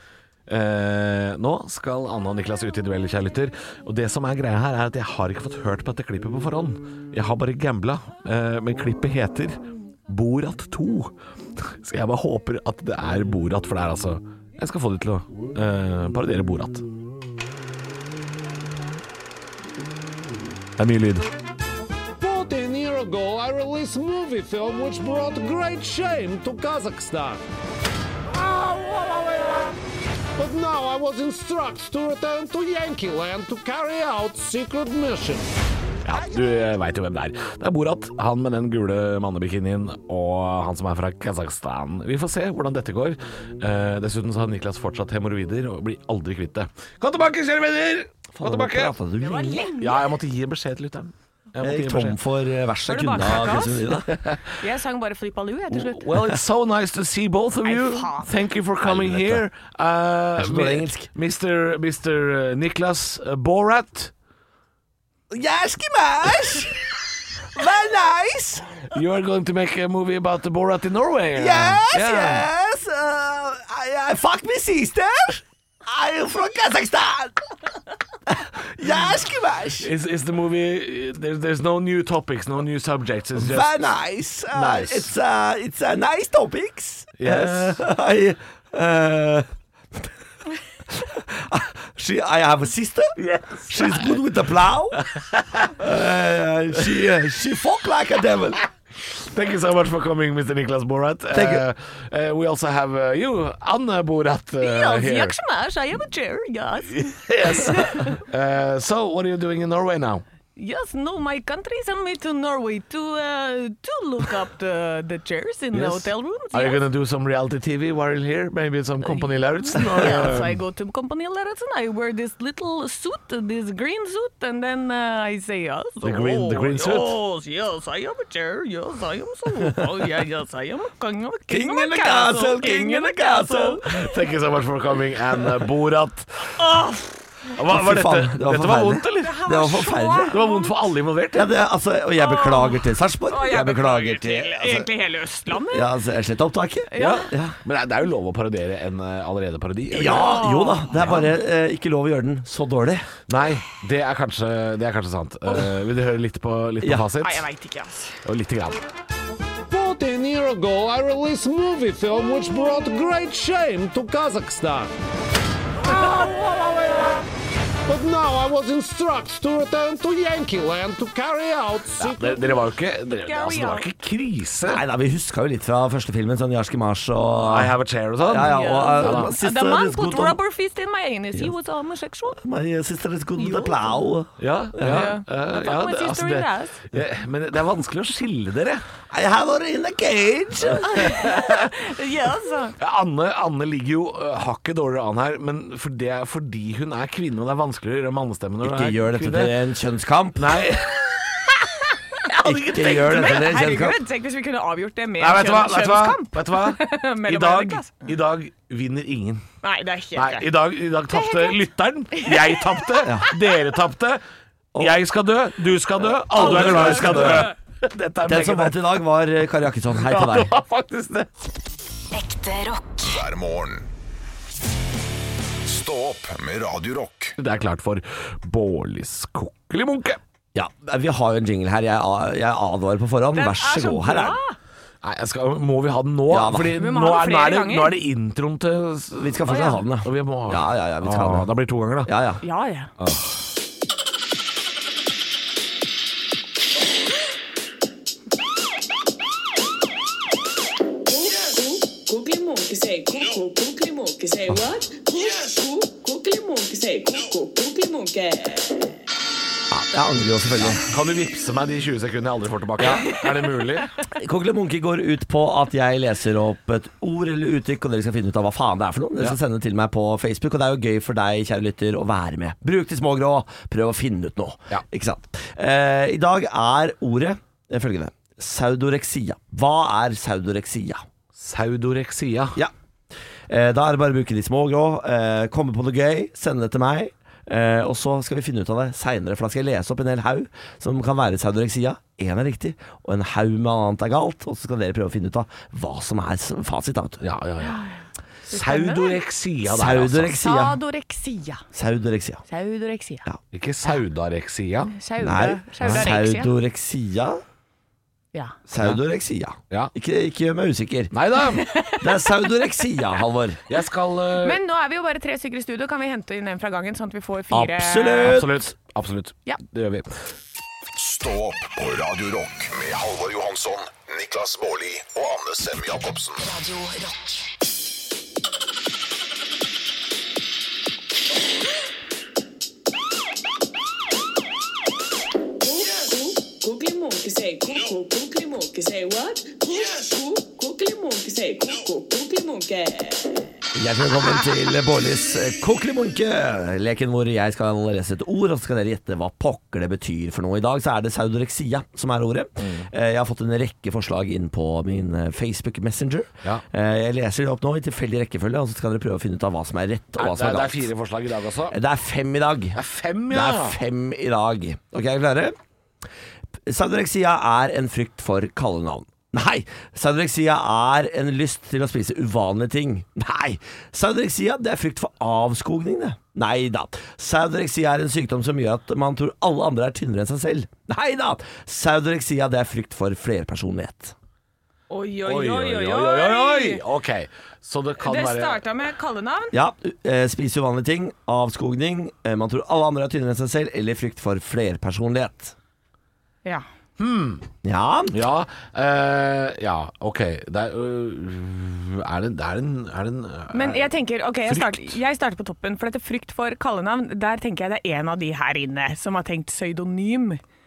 Eh, nå skal Anne og Niklas ut i duell, kjære lytter. Og det som er greia her, er at jeg har ikke fått hørt på dette klippet på forhånd. Jeg har bare gambla. Eh, men klippet heter Borat 2. Så jeg bare håper at det er Borat, for det er altså Jeg skal få de til å eh, parodiere Borat. Det er mye lyd. 14 years ago, I released movie film which brought great shame to Kazakhstan. But now I was instructed to return to Yankee Land to carry out secret mission. Ja, du veit jo hvem det er. Det er Borat, han med den gule mannebikinien, og han som er fra Kasakhstan. Vi får se hvordan dette går. Eh, dessuten så har Niklas fortsatt hemoroider og blir aldri kvitt det. Kom tilbake, kjære venner! Kom tilbake! Prata du lenge? Ja, jeg måtte gi en beskjed til lytteren. måtte gi Jeg gikk beskjed. tom for eh, vers jeg Har du kunne bakkakao? av Chris Medina. Jeg sang bare 'Flip Aloo' jeg, til slutt. Well, it's so nice to see both of Nei, you. faen. Thank you for coming here. Uh, så dårlig engelsk. Mr. Mr. Niklas uh, Borat, Jeg skal mash! Vær nice! you are going to make a movie about the Borat in Norway. uh, yeah. yes! Uh, I, I fuck my sister! I'm from Kazakhstan! Jeg skal mash! Is, is the movie? There's there's no new topics, no new subjects. It's just Vær nice! Uh, Nice. It's, uh, it's uh, nice topics. Yes. Uh, I, uh, she, I have a sister. Yes. She's good with the plow. Uh, she, uh, she fuck like a devil. Thank you so much for coming, Mr. Niklas Borat. Thank you. you. Uh, we also have uh, you, Anne Borat, altså, uh, Yes, here. jeg skal mash, I am a chair, yes. Yes. uh, so, what are you doing in Norway now? Yes, no, my country sent me to Norway to uh, to look up the, the chairs in the Yes. hotel rooms. Are you yes. going to do some reality TV while you're here? Maybe some Company Lauritzen? or, Yes, uh, I go to company Larsen. I wear this little suit, this green suit, and then uh, I say yes. The green- the green suit? Yes, yes, I am a chair. Yes, I am so. Oh yeah, yes, I am a king of a king, King of in a the castle, castle, king in in a the castle. Thank you so much for coming, and uh, Borat. Hva, Ah. var Fy dette, faen, det var dette var forferdelig. vondt, eller? Det var forferdelig. Det var vondt for alle involvert. Ja, det, altså, og jeg beklager til Sarpsborg. Og jeg Jeg beklager beklager til altså, Egentlig hele Østlandet. Ja, altså, jeg sletter opptaket. Ja. Ja. Men det er jo lov å parodiere en eh, allerede parodi. eller? Ja, jo da. Det er bare eh, ikke lov å gjøre den så dårlig. Nei, det er kanskje, det er kanskje sant. Eh, vil du høre litt på, litt på Ja. fasit? Nei, jeg veit ikke, altså. Og lite grann. 14 year ago, I released movie film which brought great shame to Kazakhstan. But now I was instructed to return to Yankee Land to carry out Dere, secret dere var jo ikke dere, altså, Det var ikke krise. Nei da, vi huska jo litt fra første filmen, sånn Jarski Mars og I have a chair og sånn. Ja, ja, og eh, Ja da. siste the man is put good on- rubber fist in my anus. He was homosexual. My sister is good with the plow. Ja, ja, eh, ja, my det, sister altså, in det, the ass. ja, men det er vanskelig å skille dere. I have her in a cage. Yes. Ja, Anne, Anne ligger jo eh, hakket dårligere an her, men for det er fordi hun er kvinne, og det er vanskelig å gjøre mannestemme når Ikke du er gjør dette til en kjønnskamp. Nei, Ikke gjør dette til en kjønnskamp. Herregud, tenk hvis vi kunne avgjort det med nei vet, du hva, kjønn- vet du hva? kjønnskamp. altså. Vet du hva? I Mellom dag, Amerikas. I dag vinner ingen. Nei, det er helt Nei, i greit. dag, i dag tapte lytteren. Jeg tapte. Dere tapte. Jeg skal dø, du skal dø, alle du er glad i skal dø. Dette er Den som vant meget i dag, var eh, Kari Jakkesson. Hei Ja, til det deg. var faktisk det. Ekte rock. hver morgen. Stå opp med Radio Rock. Det er klart for Bårlis kokkelimunke. Ja, vi har jo en jingle her. Jeg, a- jeg advarer på forhånd. Den Vær er så så god. Her er bra. den. Nei, jeg skal, må vi ha den nå? Ja da. Fordi Vi må nå ha er, den nå, er flere det, ganger. nå er det introen til Vi skal fortsatt ha den, Og da. vi må ha Ja, ja, ja, vi skal ha den. Ah, Da blir det to ganger, da. Ja, ja. Ja, ja. Jeg angrer jo selvfølgelig. Kan du vippse meg de 20 sekundene jeg aldri får tilbake? Er det mulig? Kokkeli Munke går ut på at jeg leser opp et ord eller uttrykk, og dere skal finne ut av hva faen det er for noe. Dere skal sende det til meg på Facebook, og det er jo gøy for deg, kjære lytter, å være med. Bruk de små grå, prøv å finne ut noe. Ja. Ikke sant? Eh, I dag er ordet eh, følgende. Saudoreksia. Hva er saudoreksia? Saudoreksia. Ja. Eh, da er det bare å bruke de små grå, eh, komme på noe gøy, sende det til meg. Eh, og så skal vi finne ut av det seinere, for da skal jeg lese opp en hel haug som kan være saudoreksia. Én er riktig, og en haug med annet er galt. Og så skal dere prøve å finne ut av hva som er s- fasit. Da, vet du. Ja, ja, ja. Saudoreksia der, altså. Saudoreksia. Sadoreksia. Saudoreksia. Saudoreksia. Ikke saudareksia. Sauda- Nei, Saudareksia. saudoreksia. Ja. Saudoreksia. Ja. Ikke, ikke gjør meg usikker. Nei da. Det er saudoreksia, Halvor. Jeg skal eh, Men nå er vi jo bare tre stykker i studio. Kan vi hente inn en fra gangen, sånn at vi får fire Absolutt. Absolutt. Absolutt. Ja. Det gjør vi. Stå opp på Radio Rock med Halvor Johansson, Niklas Baarli og Anne Sem Jacobsen. Radio Rock. Hjertelig velkommen til Bårlis Kokelimunke, leken hvor jeg skal lese et ord, og så skal dere gjette hva pokker det betyr for noe. I dag så er det saudoreksia som er ordet. Mm. Eh, Jeg har fått en rekke forslag inn på min eh, Facebook Messenger. Ja. Eh, Jeg leser det opp nå i tilfeldig rekkefølge, og så skal dere prøve å finne ut av hva som er rett og hva Det som er, er det er galt. fire forslag i dag også. Det er fem i dag. Det er fem, Det ja! er fem i dag. Ok, er dere klare? Saudoreksia er en frykt for kallenavn. Nei, saudoreksia er en lyst til å spise uvanlige ting. Nei, saudoreksia det er frykt for avskogning, det. Nei da. Saudoreksia er en sykdom som gjør at man tror alle andre er tynnere enn seg selv. Nei da. Saudoreksia det er frykt for flerpersonlighet. Oi, oi, Oi, oi, oi, oi, oi! oi. Ok, så det kan Det være starta med kallenavn. Ja, eh, spise uvanlige ting, avskogning, eh, man tror alle andre er tynnere enn seg selv, eller frykt for flerpersonlighet. Ja. Ja, Ja, eh, ja, ok. Det er, øh, er det, det er en, er det en Men jeg tenker, ok, jeg starter, Eh, Frykt. jeg starter på toppen, for dette frykt for kallenavn, der tenker jeg det er en av de her inne som har tenkt pseudonym